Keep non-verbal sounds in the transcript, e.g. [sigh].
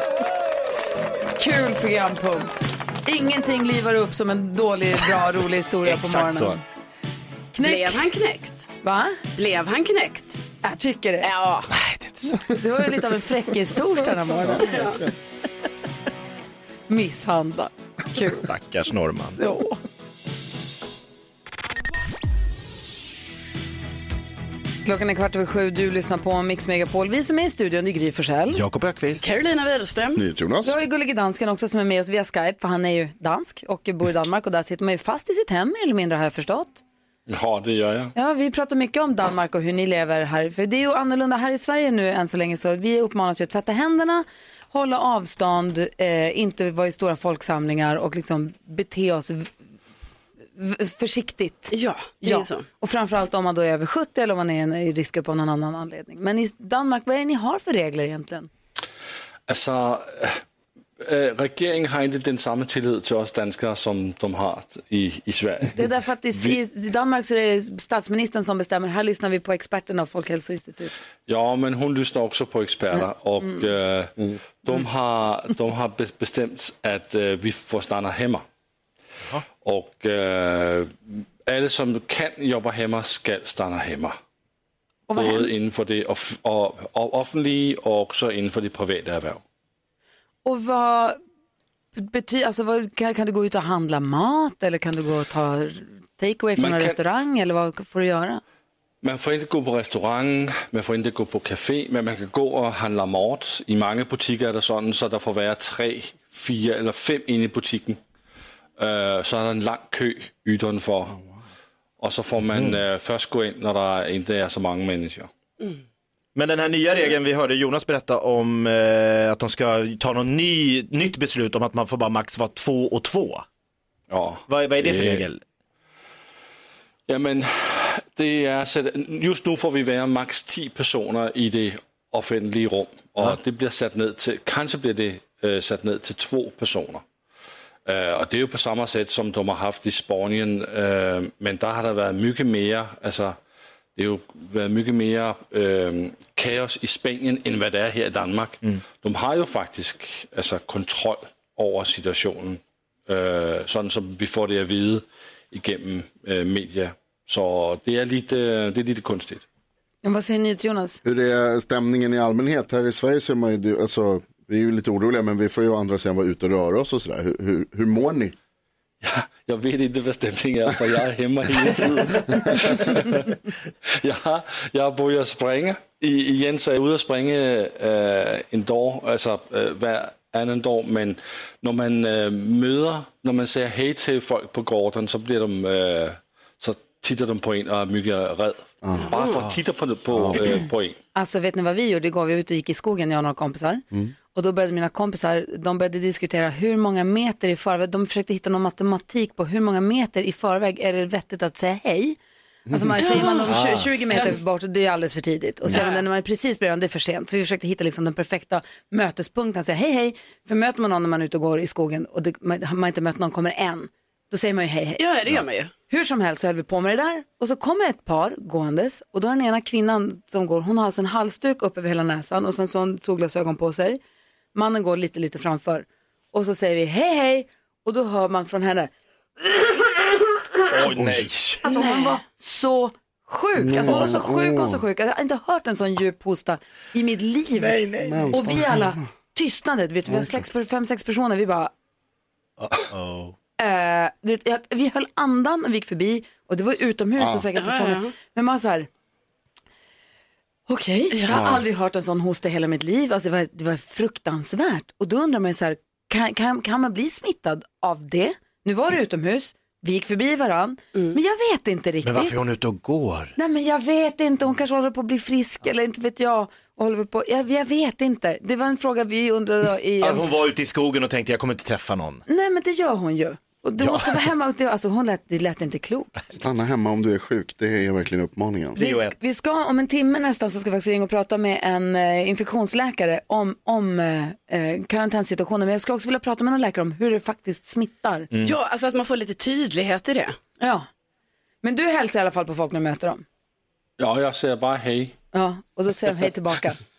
Kul programpunkt. Ingenting livar upp som en dålig, bra, rolig historia på morgonen. Exakt så. Knäck. Blev han knäckt? Va? Blev han knäckt? Jag tycker det. Ja. Det var ju lite av en fräckis-torsdag den här morgonen. Misshandla. Kul. Stackars norrman. Ja. Klockan är kvart över sju, du lyssnar på Mix Megapol. Vi som är i studion, det är Gry Forssell. Jakob Ökvist. Carolina Widerström. NyhetsJonas. Vi har ju gullige dansken också som är med oss via Skype, för han är ju dansk och bor i Danmark och där sitter man ju fast i sitt hem mer eller mindre har jag förstått. Ja, det gör jag. Ja, vi pratar mycket om Danmark och hur ni lever här, för det är ju annorlunda här i Sverige nu än så länge så vi uppmanas ju att tvätta händerna, hålla avstånd, eh, inte vara i stora folksamlingar och liksom bete oss försiktigt. Ja, det är så. Och framförallt om man då är över 70 eller om man är i riskgrupp av någon annan anledning. Men i Danmark, vad är det ni har för regler egentligen? Altså, øh, regeringen har inte den samme tillid til os danskere, som de har i, i Sverige. Det är därför att i, i Danmark så är det statsministern som bestämmer. Här lyssnar vi på experterna av Folkhälsoinstitutet. Ja, men hun lyssnar också på experter, och øh, de, har, de har be- bestemt, at øh, vi får stanna hemma. Och øh, alle, som kan jobba hemma, skal stanna hemma. Och? Både inden for det off- og, og offentlige, og også inden for de private erhverv. Och vad betyder, alltså vad, kan, kan du gå ut och handla mat eller kan du gå och ta takeaway från en kan- restaurang eller vad får du göra? Man får inte gå på restaurang, man får inte gå på café, men man kan gå och handla mat. I många butikker är det sådan, så der får være tre, fire eller fem inde i butikken. Øh, så er der en lang kø udenfor. Og så får man øh, først gå ind, når der inte er så mange mennesker. Men den här nya regeln, vi hörde Jonas berätta om eh, att de ska ta något ny, nytt beslut om att man får bara max vara två och två. Ja. Vad, vad är det för Eh, regel? Jamen, det er, sat, just nu får vi være maks 10 personer i det offentlige rum, og det bliver sat ned til, kanskje bliver det øh, sat ned til to personer. Øh, og det er jo på samme sæt, som de har haft i Spanien, øh, men der har der været mycket mere, altså det har jo været mycket mere øh, kaos i Spanien, end hvad det er her i Danmark. Mm. De har jo faktisk altså, kontrol over situationen, øh, sådan som vi får det at vide igennem øh, media. Så det är lite, det är lite konstigt. Men vad säger ni till Jonas? Hur är stämningen i allmänhet? Här i Sverige så är man ju, alltså, Vi är ju lite oroliga men vi får ju å andra sidan vara ute och röra oss och sådär. Hur, hur, hur mår ni? Jag vet inte vad stämningen är för jag är hemma hela tiden. jag, har, jag har börjat springa I, igen, så är jag ute och springer äh, en dag, alltså äh, hver annan dag. Men när man äh, möter, när man säger hej till folk på gården så blir de, äh, så tittar de på en och är mycket rädd. Bara för att titta på, på, äh, på en. Alltså vet ni vad vi gjorde igår? Vi var ute och gick i skogen, jag och några kompisar. Och då började mina kompisar, de började diskutera hur många meter i förväg, de försökte hitta någon matematik på hur många meter i förväg är det vettigt att säga hej. Alltså man, säger man om tju- 20 meter bort, det är alldeles för tidigt. Och det när man är precis bredvid, det är för sent. Så vi försökte hitta liksom den perfekta mötespunkten, säga hej hej. För möter man någon när man är ute och går i skogen och det, man, man inte mött någon, kommer en, då säger man ju hej hej. Ja, det gör man ju. Hur som helst så höll vi på med det där och så kommer ett par gåendes och då är den ena kvinnan som går, hon har alltså en halsduk upp över hela näsan och sen så har hon solglasögon på sig. Mannen går lite, lite framför. Och så säger vi hej hej. Och då hör man från henne, Oj, nej. alltså hon var så sjuk, alltså hon var så sjuk och så sjuk. Jag har inte hört en sån djup hosta i mitt liv. Nej, nej. Och vi alla tystnade, du vet, vi var sex, fem, sex personer, vi bara Oh. Eh, du vet, jag, vi höll andan och vi gick förbi. Och det var utomhus och säkert Ja, ja, ja, ja. Men man så här, okej, jag har aldrig hört en sån hosta i hela mitt liv. Alltså det, var, det var fruktansvärt. Och då undrar man ju så här, kan, kan, kan man bli smittad av det? Nu var det utomhus, vi gick förbi varann, men jag vet inte riktigt. Men varför är hon ute och går? Nej men jag vet inte, hon kanske håller på att bli frisk eller inte vet jag. Och håller på, jag, jag vet inte. Det var en fråga vi undrade i... Hon var ute i skogen och tänkte jag kommer inte träffa någon. Nej men det gör hon ju. Och du måste vara hemma alltså, hon lät, det lät inte klokt. Stanna hemma om du är sjuk, det är verkligen uppmaningen. Vi, sk- vi ska om en timme nästan så ska vi faktiskt ringa och prata med en eh, infektionsläkare om, om eh, eh, karantänsituationen. Men jag skulle också vilja prata med någon läkare om hur det faktiskt smittar. Ja, alltså att man får lite tydlighet i det. Ja. Men du hälsar i alla fall på folk när du möter dem. Ja, jag säger bara hej. Ja, och då säger de hej tillbaka. [laughs]